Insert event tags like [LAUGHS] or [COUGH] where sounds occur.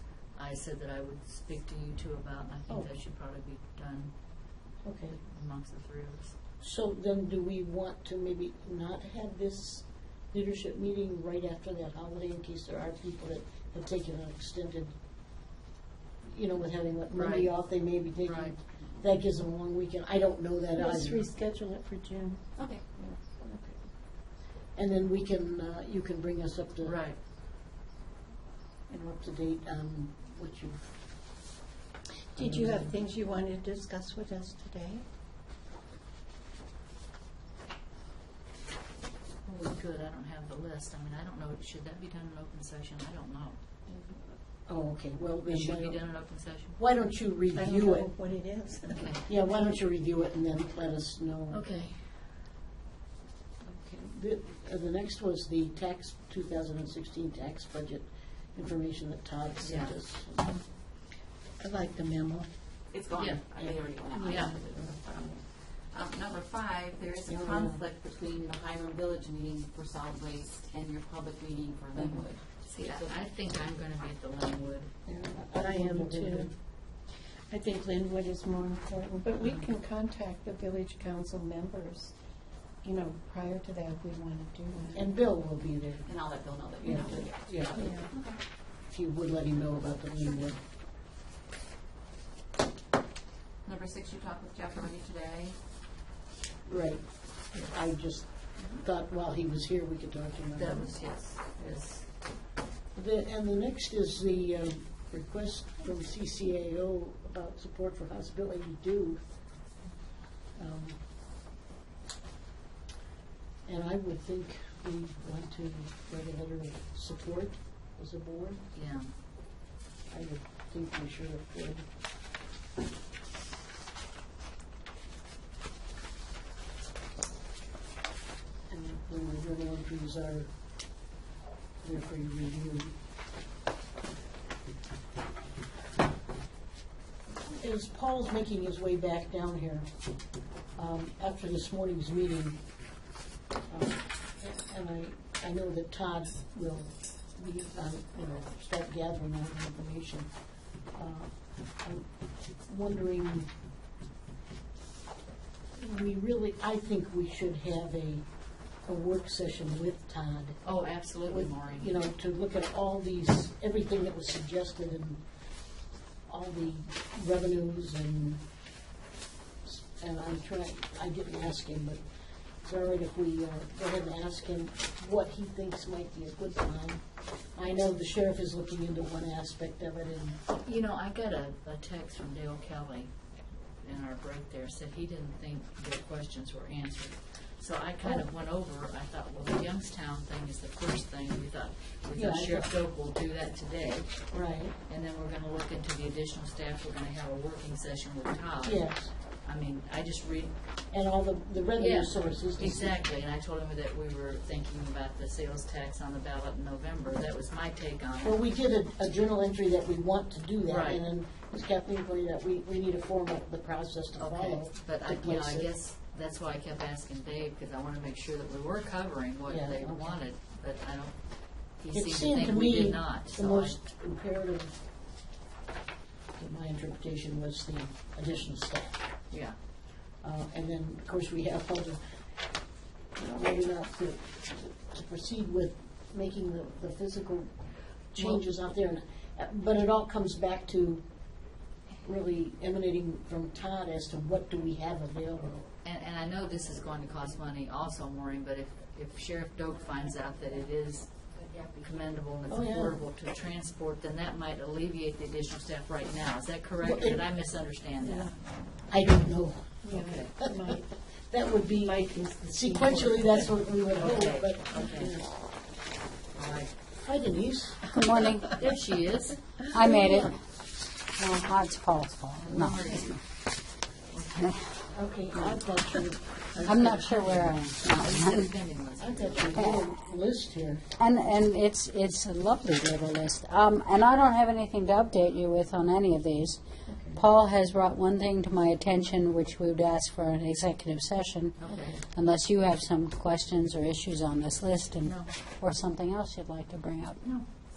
I said that I would speak to you two about, and I Oh. think that should probably be done Okay. amongst the three of us. So then do we want to maybe not have this leadership meeting right after that holiday in case there are people that have taken an extended, you know, with having like Monday Right. off, they may be Right. taking, that gives them a long weekend. I don't know that Let's either. reschedule it for June. Okay. And then we can, uh, you can bring us up to, Right. and up to date on what you've, Did you have things you wanted to discuss with us today? Well, we could, I don't have the list. I mean, I don't know, should that be done in open session? I don't know. oh, okay, well, then It should why be don't- done in open session? why don't you I don't review it? know what it is. Okay. Yeah, why don't you review it and then let us know? Okay. The, uh, the next was the tax, 2016 tax budget information that Todd sent Yeah. us. I like the memo. It's gone. Yeah. I think already gone. Yeah. Um, number five, there is a Yeah. conflict between the Hiram Village meeting for solid waste and your public meeting for Mm-hmm. Linwood. See, I I think I'm going to be at the Linwood. I am too. I think Linwood is more important, but we can contact the village council members, you know, prior to that, if we want to do it. And Bill will be there, And I'll let Bill know that you're not doing it. yeah, Yeah. if you would let him know about the meeting. Number six, you talked with Jeff already today. Right. I just thought while he was here, we could talk to him about That it. was, yes, yes. The- And the next is the uh, request from CCAO about support for Hospital 82. Um, And I would think we want to write a letter of support as a board. Yeah. I would think we should have did. And we were going to use our, their free review. As Paul's making his way back down here, um, after this morning's meeting, um, and I, I know that Todd will be, uh, you know, start gathering all the information. Uh, I'm wondering, we really, I think we should have a, a work session with Todd. Oh, absolutely, with, Maureen. You know, to look at all these, everything that was suggested and all the revenues and, and I'm trying, I didn't ask him, but it's all right if we uh, go ahead and ask him what he thinks might be a good time. I know the sheriff is looking into one aspect of it and, You know, I got a, a text from Dale Kelly in our break there, said he didn't think their questions were answered. So I kind Oh. of went over, I thought, well, the Youngstown thing is the first thing, we thought, we Yeah, thought I Sheriff Doak will do that today. right, And then we're gonna look into the additional staff, we're gonna have a working session with Todd. yes. I mean, I just read. And all the, the Yeah, revenue sources. to see- Exactly, and I told him that we were thinking about the sales tax on the ballot in November, that was my take on it. Well, we did a, a journal entry that we want to do that, Right. and then as Kathleen pointed out, we, we need to form up the process to Okay, follow. but I, to you know, place I it. guess that's why I kept asking Dave, because I want to make sure that we were covering what Yeah, they okay. wanted, but I don't, he It seemed to seemed to think we did me not, the so I, most imperative, in my interpretation, was the additional staff. yeah. Uh, and then, of course, we have all the, you know, maybe not to, to proceed with making the, the physical changes out there. and- uh, But it all comes back to really emanating from Todd as to what do we have available. And, and I know this is going to cost money also, Maureen, but if, if Sheriff Doak finds out that it is commendable and it's Oh, yeah. affordable to transport, then that might alleviate the additional staff right now, is that correct, Well, it- did I misunderstand that? I don't know. Yeah, Mike, [LAUGHS] That would be, Mike is the. key word. sequentially, that's what we would hope, Okay, but. okay. All right, Hi Denise. Good morning. there she is. I made it. Well, that's Paul's fault. No, Okay, I thought you, I'm not sure where I am. Instead of bending this. I thought you had a list here. And, and it's, it's a lovely little list. Um, and I don't have anything to update you with on any of these. Paul has brought one thing to my attention, which we would ask for an executive session. Okay. Unless you have some questions or issues on this list and, No. or something else you'd like to bring up. No,